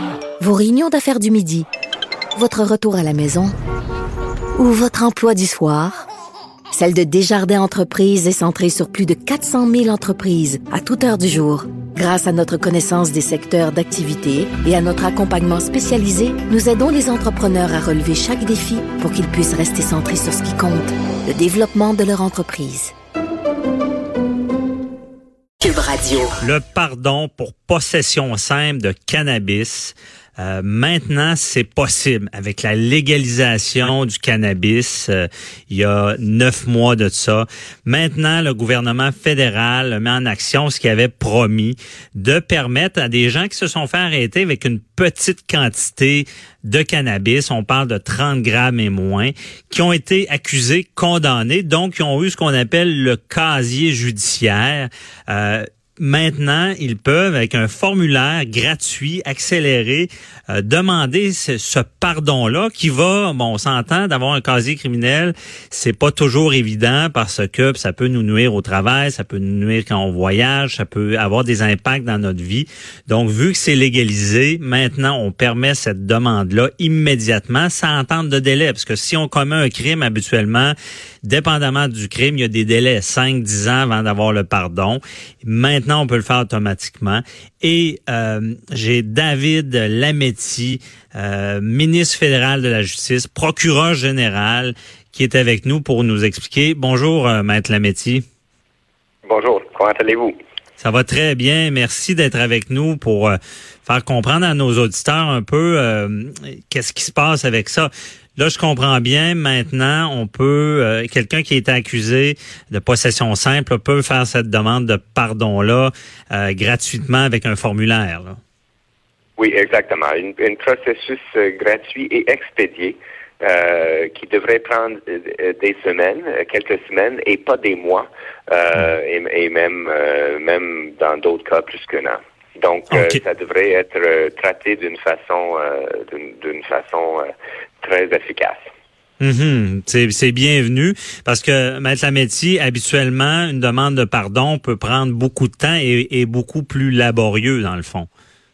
vos réunions d'affaires du midi, votre retour à la maison ou votre emploi du soir, celle de Desjardins Entreprises est centrée sur plus de 400 000 entreprises à toute heure du jour. Grâce à notre connaissance des secteurs d'activité et à notre accompagnement spécialisé, nous aidons les entrepreneurs à relever chaque défi pour qu'ils puissent rester centrés sur ce qui compte, le développement de leur entreprise. Le pardon pour possession simple de cannabis. Euh, maintenant, c'est possible avec la légalisation du cannabis. euh, il y a neuf mois de ça. Maintenant, le gouvernement fédéral met en action ce qu'il avait promis de permettre à des gens qui se sont fait arrêter avec une petite quantité de cannabis, on parle de 30 grammes et moins, qui ont été accusés, condamnés, donc qui ont eu ce qu'on appelle le casier judiciaire. Euh, Maintenant, ils peuvent, avec un formulaire gratuit, accéléré, euh, demander ce, ce pardon-là qui va, bon, on s'entend d'avoir un casier criminel, c'est pas toujours évident parce que ça peut nous nuire au travail, ça peut nous nuire quand on voyage, ça peut avoir des impacts dans notre vie. Donc, vu que c'est légalisé, maintenant, on permet cette demande-là immédiatement sans attendre de délai. Parce que si on commet un crime habituellement, dépendamment du crime, il y a des délais 5-10 ans avant d'avoir le pardon. Maintenant, on peut le faire automatiquement. Et euh, j'ai David Lametti, euh, ministre fédéral de la Justice, procureur général, qui est avec nous pour nous expliquer. Bonjour, euh, Maître Lametti. Bonjour, comment allez-vous? Ça va très bien. Merci d'être avec nous pour euh, faire comprendre à nos auditeurs un peu euh, qu'est-ce qui se passe avec ça. Là, je comprends bien. Maintenant, on peut, euh, quelqu'un qui est accusé de possession simple peut faire cette demande de pardon-là euh, gratuitement avec un formulaire. là. Oui, exactement. Un processus euh, gratuit et expédié qui devrait prendre des semaines, quelques semaines, et pas des mois, euh, et, et même, même dans d'autres cas, plus qu'un an. Donc, euh, ça devrait être euh, traité d'une façon, euh, d'une- façon très efficace. Mhm. C'est c'est bienvenu parce que Maître Lametti, habituellement, une demande de pardon peut prendre beaucoup de temps et, et beaucoup plus laborieux dans le fond.